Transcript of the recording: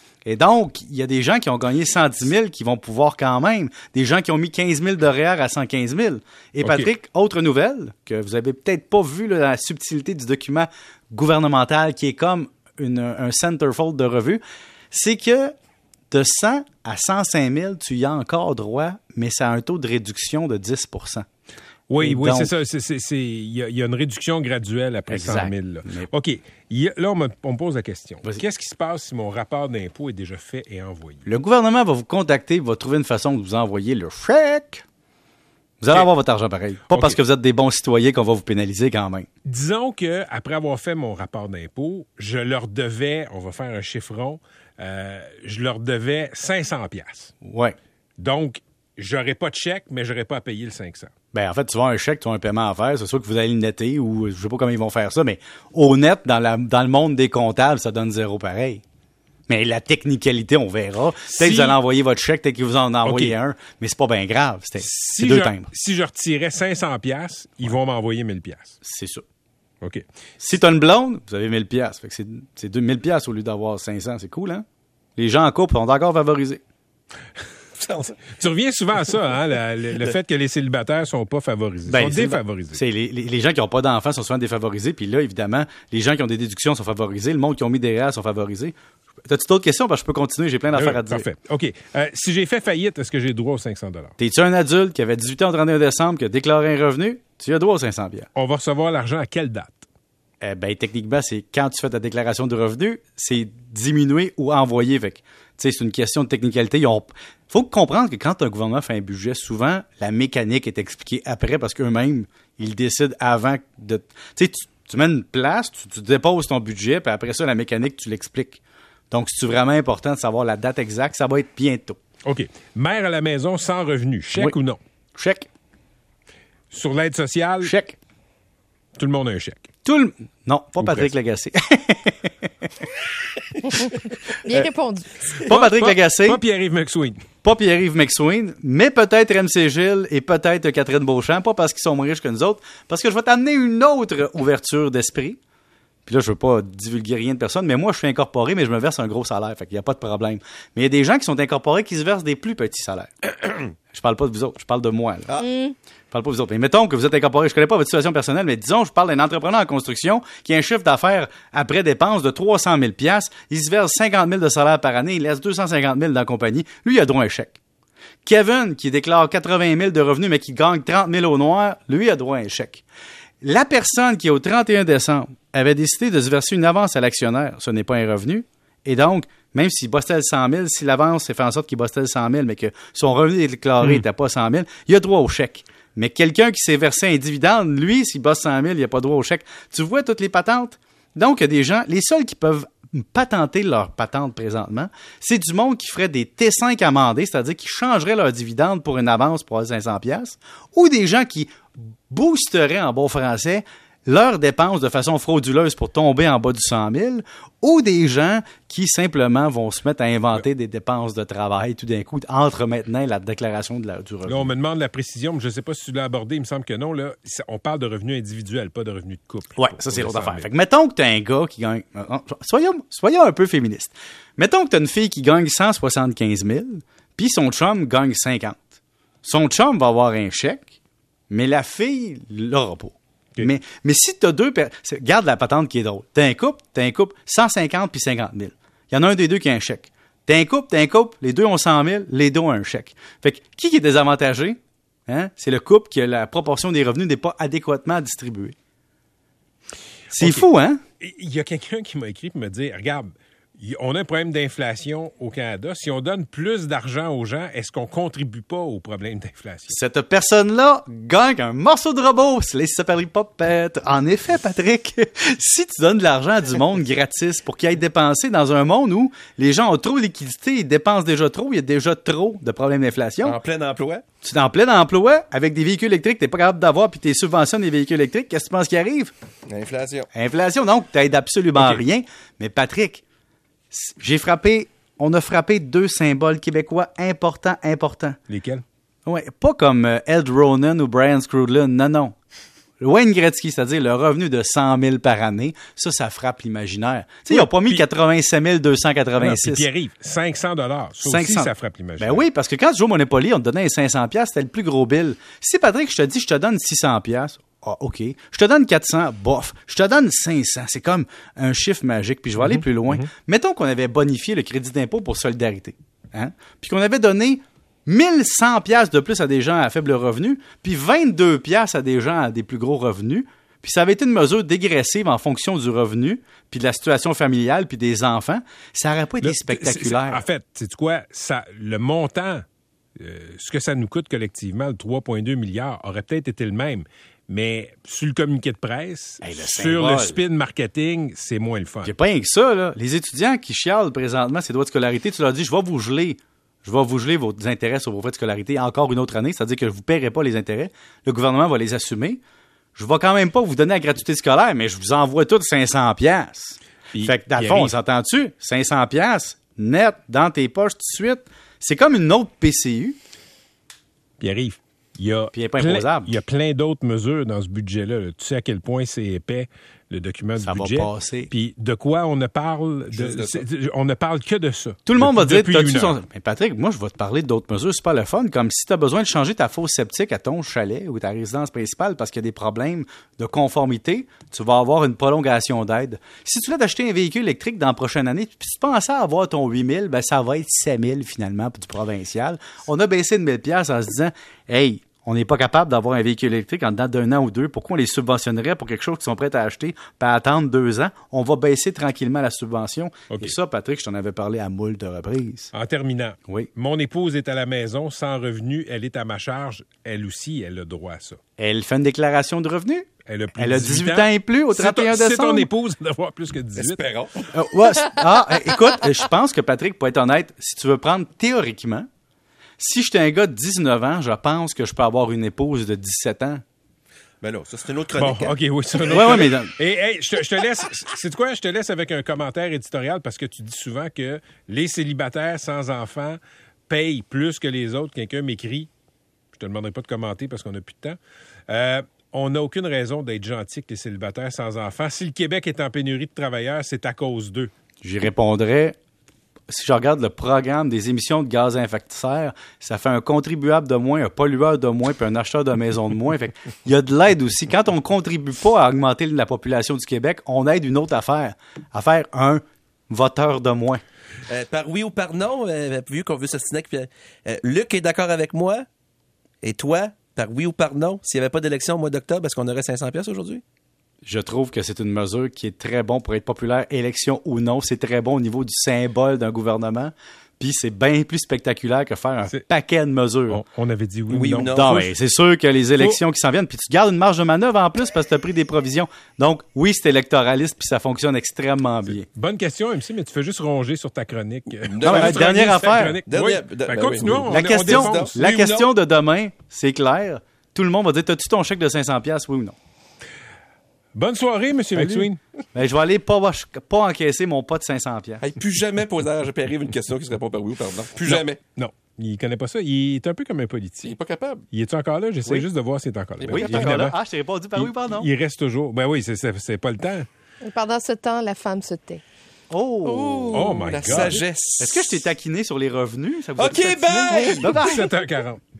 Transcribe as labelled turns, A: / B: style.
A: Et donc, il y a des gens qui ont gagné 110 000 qui vont pouvoir quand même. Des gens qui ont mis 15 000 de REER à 115 000. Et. Patrick, autre nouvelle que vous avez peut-être pas vu là, la subtilité du document gouvernemental qui est comme une- un centerfold de revue, c'est que de 100 à 105 000, tu y as encore droit, mais ça a un taux de réduction de 10
B: Oui, oui, c'est ça. Il y, a- il y a une réduction graduelle après
A: Exact.
B: 100 000. là.
A: Mais-
B: OK. A- là, on me, on me pose la question. Qu'est-ce qui se passe si mon rapport d'impôt est déjà fait et envoyé?
A: Le gouvernement va vous contacter, va trouver une façon de vous envoyer le chèque. Vous allez avoir votre argent pareil. Pas parce que vous êtes des bons citoyens qu'on va vous pénaliser quand même.
B: Disons que après avoir fait mon rapport d'impôt, je leur devais, on va faire un chiffron, euh, je leur devais 500 pièces.
A: Ouais.
B: Donc, j'aurais pas de chèque, mais j'aurais pas à payer le 500.
A: Ben, en fait, tu vas un chèque, tu as un paiement à faire. C'est sûr que vous allez le netter ou je sais pas comment ils vont faire ça, mais au net, dans, la, dans le monde des comptables, ça donne zéro pareil. Mais la technicalité, on verra. Peut-être
B: Si-
A: que vous allez envoyer votre chèque, peut-être que vous en envoyez un, mais c'est pas bien grave. C'est
B: Si
A: deux
B: je,
A: timbres.
B: si je retirais 500 pièces, ils vont m'envoyer 1000 pièces.
A: C'est ça.
B: OK.
A: Si tu as une blonde, vous avez 1000 pièces. Fait que c'est c'est 2000 pièces au lieu d'avoir 500. C'est cool, hein? Les gens en couple sont encore favorisés.
B: Tu reviens souvent à ça, hein, la- le, le fait que les célibataires sont pas favorisés,
A: Ben,
B: sont défavorisés.
A: C'est les, les- les gens qui n'ont pas d'enfants sont souvent défavorisés. Puis là, évidemment, les gens qui ont des déductions sont favorisés. Le monde qui ont mis des REER sont favorisés. T'as-tu d'autres questions? Parce que je peux continuer. J'ai plein d'affaires
B: Euh,
A: à dire.
B: Parfait. OK. Euh, si j'ai fait faillite, est-ce que j'ai droit aux 500
A: T'es-tu un adulte qui avait 18 ans au 31 décembre, qui a déclaré un revenu? Tu as droit aux 500 bières.
B: On va recevoir l'argent à quelle date?
A: Eh ben, techniquement, c'est quand tu fais ta déclaration de revenu, c'est diminué ou envoyé. Fait sais, c'est une question de technicalité. Il faut comprendre que quand un gouvernement fait un budget, souvent, la mécanique est expliquée après parce qu'eux-mêmes, ils décident avant de. Tu sais, tu, tu mets une place, tu, tu déposes ton budget, puis après ça, la mécanique, tu l'expliques. Donc, c'est vraiment important de savoir la date exacte? Ça va être bientôt.
B: OK. Mère à la maison sans revenu, chèque
A: Oui.
B: ou non?
A: Chèque,
B: Sur l'aide sociale,
A: chèque.
B: tout le monde a un chèque.
A: Tout le... Non, pas Patrick. Lagacé.
C: Bien répondu.
A: pas Patrick
B: Pas-
A: Lagacé.
B: Pas Pierre-Yves McSween.
A: pas Pierre-Yves McSween, mais peut-être MC Gilles et peut-être Catherine Beauchamp, pas parce qu'ils sont moins riches que nous autres, parce que je vais t'amener une autre ouverture d'esprit. Puis là, je veux pas divulguer rien de personne, mais moi, je suis incorporé, mais je me verse un gros salaire, fait qu'il n'y a pas de problème. Mais il y a des gens qui sont incorporés qui se versent des plus petits salaires. je parle pas de vous autres, je parle de moi. là. Je parle pas de vous autres. Mais mettons que vous êtes incorporé, je connais pas votre situation personnelle, mais disons, je parle d'un entrepreneur en construction qui a un chiffre d'affaires après dépenses de 300 000 il se verse 50 000 de salaire par année, il laisse 250 000 dans la compagnie, lui, il a droit à un chèque. Kevin, qui déclare 80 000 de revenus, mais qui gagne 30 000 au noir, lui a droit à un chèque. La personne qui, au 31 décembre, avait décidé de se verser une avance à l'actionnaire, ce n'est pas un revenu, et donc, même s'il bossait le 100 000, si l'avance s'est fait en sorte qu'il bossait le 100 000, mais que son revenu déclaré n'était pas 100 000, il a droit au chèque. Mais quelqu'un qui s'est versé un dividende, lui, s'il bosse 100 000, il n'a pas droit au chèque. Tu vois toutes les patentes? Donc, il y a des gens, les seuls qui peuvent patenter leur patente présentement, c'est du monde qui ferait des T5 amendés, c'est-à-dire qui changeraient leur dividende pour une avance pour 500 pièces, ou des gens qui boosteraient en bon français leurs dépenses de façon frauduleuse pour tomber en bas du 100 000, ou des gens qui simplement vont se mettre à inventer des dépenses de travail tout d'un coup entre maintenant la déclaration de la, du revenu.
B: Là, on me demande la précision, mais je ne sais pas si tu l'as abordé, il me semble que non. Là, on parle de revenus individuels, pas de revenus de couple.
A: Oui, ça c'est l'autre affaire. Fait que mettons que tu as un gars qui gagne... Euh, soyons, soyons un peu féministes. Mettons que tu as une fille qui gagne 175 000, puis son chum gagne 50. Son chum va avoir un chèque, mais la fille l'aura pas. Mais, mais si tu as deux garde la patente qui est drôle. T'as un couple, t'as un couple, 150 puis 50 000. Il y en a un des deux qui a un chèque. T'as un couple, t'as un couple, les deux ont 100 000, les deux ont un chèque. Fait que qui est désavantagé? Hein? C'est le couple qui a la proportion des revenus n'est pas adéquatement distribuée. C'est fou, hein?
B: Il y a quelqu'un qui m'a écrit et me dit Regarde, on a un problème d'inflation au Canada. Si on donne plus d'argent aux gens, est-ce qu'on contribue pas au problème d'inflation?
A: Cette personne-là gagne un morceau de robot. Ça s'appelle Popette. En effet, Patrick, si tu donnes de l'argent à du monde gratis pour qu'il aille dépenser dans un monde où les gens ont trop de liquidités, ils dépensent déjà trop, il y a déjà trop de problèmes d'inflation.
D: En plein emploi?
A: Tu es en plein emploi avec des véhicules électriques, tu n'es pas capable d'avoir, puis tu subventionnes des véhicules électriques. Qu'est-ce que tu penses qui arrive?
D: Inflation.
A: Inflation, donc, tu n'aides absolument rien. Mais Patrick, j'ai frappé, on a frappé deux symboles québécois importants, importants.
B: Lesquels?
A: Oui, pas comme euh, Ed Ronan ou Brian Scrudlin, non, non. Wayne Gretzky, c'est-à-dire le revenu de 100 000 par année, ça, ça frappe l'imaginaire. Tu sais, ils n'ont pas mis 87 286.
B: Puis arrive, 500 dollars. Ça aussi, ça frappe l'imaginaire.
A: Ben oui, parce que quand tu joues au Monopoly, on te donnait 500 pièces, c'était le plus gros bill. Si Patrick, je te dis, je te donne 600 pièces, ah, OK. Je te donne 400, bof. Je te donne 500. C'est comme un chiffre magique. Puis je vais aller mhm. plus loin. Mhm. Mettons qu'on avait bonifié le crédit d'impôt pour solidarité. Hein? Puis qu'on avait donné 1100 pièces de plus à des gens à faible revenu, puis 22 pièces à des gens à des plus gros revenus. Puis ça avait été une mesure dégressive en fonction du revenu, puis de la situation familiale, puis des enfants. Ça n'aurait pas été spectaculaire.
B: En fait, c'est quoi? Ça, le montant, euh, ce que ça nous coûte collectivement, le 3,2 milliards, aurait peut-être été le même. Mais sur le communiqué de presse, sur le spin marketing, c'est moins le fun.
A: C'est pas rien que ça, là. Les étudiants qui chialent présentement ces droits de scolarité, tu leur dis, je vais vous geler. Je vais vous geler vos intérêts sur vos frais de scolarité encore une autre année, c'est-à-dire que je vous paierai pas les intérêts. Le gouvernement va les assumer. Je vais quand même pas vous donner la gratuité scolaire, mais je vous envoie toutes 500 pièces. Fait que, dans le fond, on s'entend-tu? 500 pièces net dans tes poches tout de suite. C'est comme une autre PCU.
B: Puis arrive. Il y a, plein, il y a plein d'autres mesures dans ce budget-là. Tu sais à quel point c'est épais le document
A: ça
B: du budget.
A: Va passer.
B: Puis de quoi on ne parle de, on ne parle que de ça.
A: Tout le monde va dire son... Mais Patrick, moi je vais te parler d'autres mesures, c'est pas le fun comme si tu as besoin de changer ta fosse septique à ton chalet ou ta résidence principale parce qu'il y a des problèmes de conformité, tu vas avoir une prolongation d'aide. Si tu veux d'acheter un véhicule électrique dans la prochaine année, puis tu pensais avoir ton 8000, ben ça va être 7000 finalement pour du provincial. On a baissé de 1000 pièces en se disant "Hey, on n'est pas capable d'avoir un véhicule électrique en dedans d'un an ou deux. Pourquoi on les subventionnerait pour quelque chose qu'ils sont prêts à acheter, pas attendre deux ans? On va baisser tranquillement la subvention. Et ça, Patrick, je t'en avais parlé à moult de reprises.
B: En terminant,
A: oui.
B: mon épouse est à la maison, sans revenu, elle est à ma charge. Elle aussi, elle a droit à ça.
A: Elle fait une déclaration de revenus?
B: Elle a, plus
A: elle a 18, ans. et plus au 31 décembre. C'est
B: ton épouse d'avoir plus que 18.
D: Espérons.
A: Euh, ah, écoute, je pense que Patrick, pour être honnête, si tu veux prendre théoriquement, si j'étais un gars de 19 ans, je pense que je peux avoir une épouse de 17 ans.
D: Ben non, ça c'est une autre chronique.
B: Bon,
D: hein.
B: OK, oui, c'est une autre ouais, Et je, te, je te laisse, c'est quoi? Je te laisse avec un commentaire éditorial parce que tu dis souvent que les célibataires sans enfants payent plus que les autres. Quelqu'un m'écrit, je te demanderai pas de commenter parce qu'on n'a plus de temps. Euh, on n'a aucune raison d'être gentil avec les célibataires sans enfants. Si le Québec est en pénurie de travailleurs, c'est à cause d'eux.
A: J'y répondrais si je regarde le programme des émissions de gaz à effet ça fait un contribuable de moins, un pollueur de moins, puis un acheteur de maison de moins. il y a de l'aide aussi. Quand on ne contribue pas à augmenter la population du Québec, on aide une autre affaire, à faire un voteur de moins.
D: Euh, par oui ou par non, euh, vu qu'on veut s'ostiner, euh, Luc est d'accord avec moi, et toi, par oui ou par non, s'il n'y avait pas d'élection au mois d'octobre, est-ce qu'on aurait 500 pièces aujourd'hui?
A: Je trouve que c'est une mesure qui est très bon pour être populaire, élection ou non. C'est très bon au niveau du symbole d'un gouvernement. Puis c'est bien plus spectaculaire que faire un
B: C'est-
A: paquet de mesures.
B: On, on avait dit oui,
D: Oui
B: ou non.
D: non.
A: Mais c'est sûr que les élections qui s'en viennent, puis tu gardes une marge de manœuvre en plus parce que tu as pris des provisions. Donc, oui, c'est électoraliste, puis ça fonctionne extrêmement bien.
B: Bonne question, MC, mais tu fais juste ronger sur ta chronique.
D: Non,
A: mais dernière affaire.
B: chronique.
D: Dernière-
B: Oui.
D: de-
B: Ben,
D: ben
B: continuons.
D: oui, oui.
B: on-
A: La
B: on
A: question, la question de demain, c'est clair. Tout le monde va dire, t'as-tu ton chèque de 500 pièces, oui ou non?
B: Bonne soirée, M. McSween.
A: Ben, je vais aller pas, pas encaisser mon pas de 500 pièces.
D: Hey, plus jamais poser à Pierre-Yves une question qui se répond par oui ou par non. Plus jamais.
B: Non, il connaît pas ça. Il est un peu comme un
D: Il
B: politicien.
D: est pas capable.
B: Il est encore là? J'essaie
A: Oui.
B: juste de voir s'il est encore là.
D: Oui, il est
A: Encore là?
B: évidemment.
A: Ah, je t'ai répondu par oui ou par non?
B: Il, il reste toujours. Ben oui, c'est- pas le temps.
C: Et pendant ce temps, la femme se tait.
A: Oh!
B: Oh my
D: la
B: God.
D: sagesse.
A: Est-ce que je t'ai taquiné sur les revenus? Ça vous a
D: OK,
A: bye!
B: 7h40.